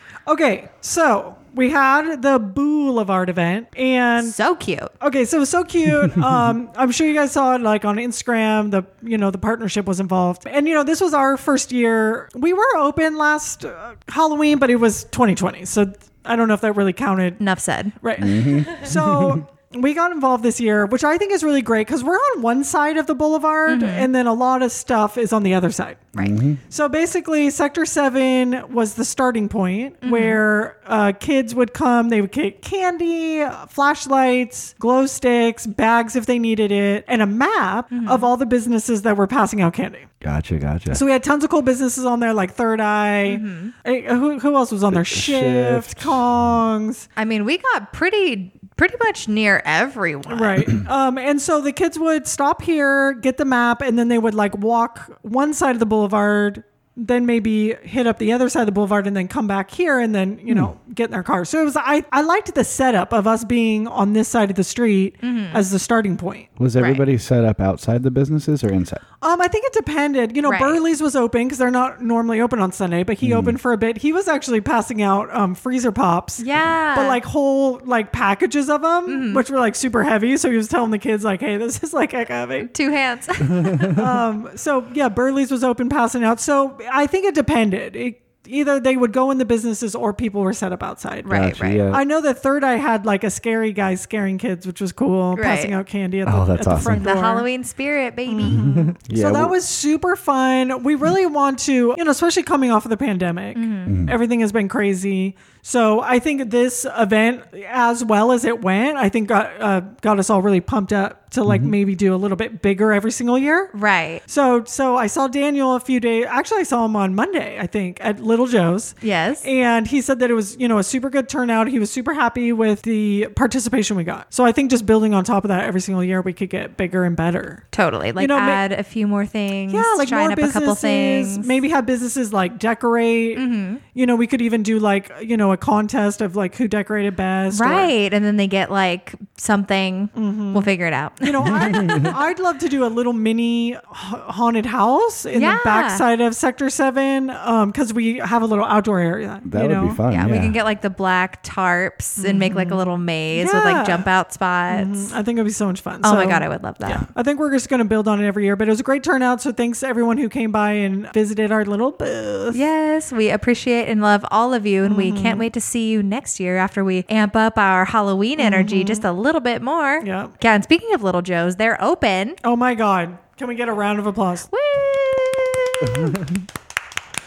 Okay, so we had the Boulevard event, and So cute. okay, so it was so cute. Um, I'm sure you guys saw it like on Instagram. The you know the partnership was involved, and you know this was our first year. We were open last uh, Halloween, but it was 2020, so I don't know if that really counted. Enough said. Right. so we got involved this year, which I think is really great because we're on one side of the boulevard and then a lot of stuff is on the other side. Right. So basically, Sector 7 was the starting point where uh, kids would come. They would get candy, flashlights, glow sticks, bags if they needed it, and a map of all the businesses that were passing out candy. Gotcha, gotcha. So we had tons of cool businesses on there, like Third Eye. Eh, who, who else was on there? Shift, Shift. Kongs. I mean, we got pretty pretty much near everyone. Right. um, and so the kids would stop here, get the map, and then they would like walk one side of the boulevard, then maybe hit up the other side of the boulevard and then come back here and then, Hmm. you know, get in their car. So it was I, I liked the setup of us being on this side of the street Mm-hmm. as the starting point. was everybody set up outside the businesses or inside? Um, I think it depended. You know, Right. Hmm. Burley's was open because they're not normally open on Sunday, but he opened for a bit. He was actually passing out um, freezer pops. Yeah. Mm-hmm. but like whole like packages of them, which were like super heavy. So he was telling the kids like, "Hey, this is like heck heavy." two hands. So yeah, Burley's was open passing out. So I think it depended. It, either they would go in the businesses or people were set up outside. Right, Gotcha, right. yeah. I know the third eye had like a scary guy scaring kids, which was cool, Right. passing out candy at the, Oh, that's at the awesome. front the door. Halloween spirit, baby. Mm-hmm. Yeah, so that well- was super fun. We really want to, you know, especially coming off of the pandemic, Mm-hmm. Mm-hmm. everything has been crazy. So I think this event, as well as it went, I think got uh, got us all really pumped up to Mm-hmm. like maybe do a little bit bigger every single year. Right. So so I saw Daniel a few days. Actually, I saw him on Monday, I think, at Little Joe's. Yes. And he said that it was, you know, a super good turnout. He was super happy with the participation we got. So I think just building on top of that every single year, we could get bigger and better. Totally. Like know, ma- add a few more things. Yeah, like shine more up a couple businesses. Mm-hmm. things. Maybe have businesses like decorate. You know, we could even do like you know a contest of like who decorated best. or- Right. And then they get like something. Mm-hmm. We'll figure it out. you know, I'd, I'd love to do a little mini ha- haunted house in Yeah. the backside of Sector Seven because we have a little outdoor area. that you would know? be fun. yeah, Yeah, we can get like the black tarps and make like a little maze with Mm-hmm. Yeah. like jump out spots. I think it'd be so much fun. Oh my So, god, I would love that. yeah. I think we're just going to build on it every year, but it was a great turnout. So thanks to everyone who came by and visited our little booth. Yes, we appreciate and love all of you, and we Mm-hmm. can't wait to see you next year after we amp up our Halloween energy Mm-hmm. just a little bit more. Yep. Yeah, and speaking of Little Joe's, they're open. Oh my God. Can we get a round of applause? Woo!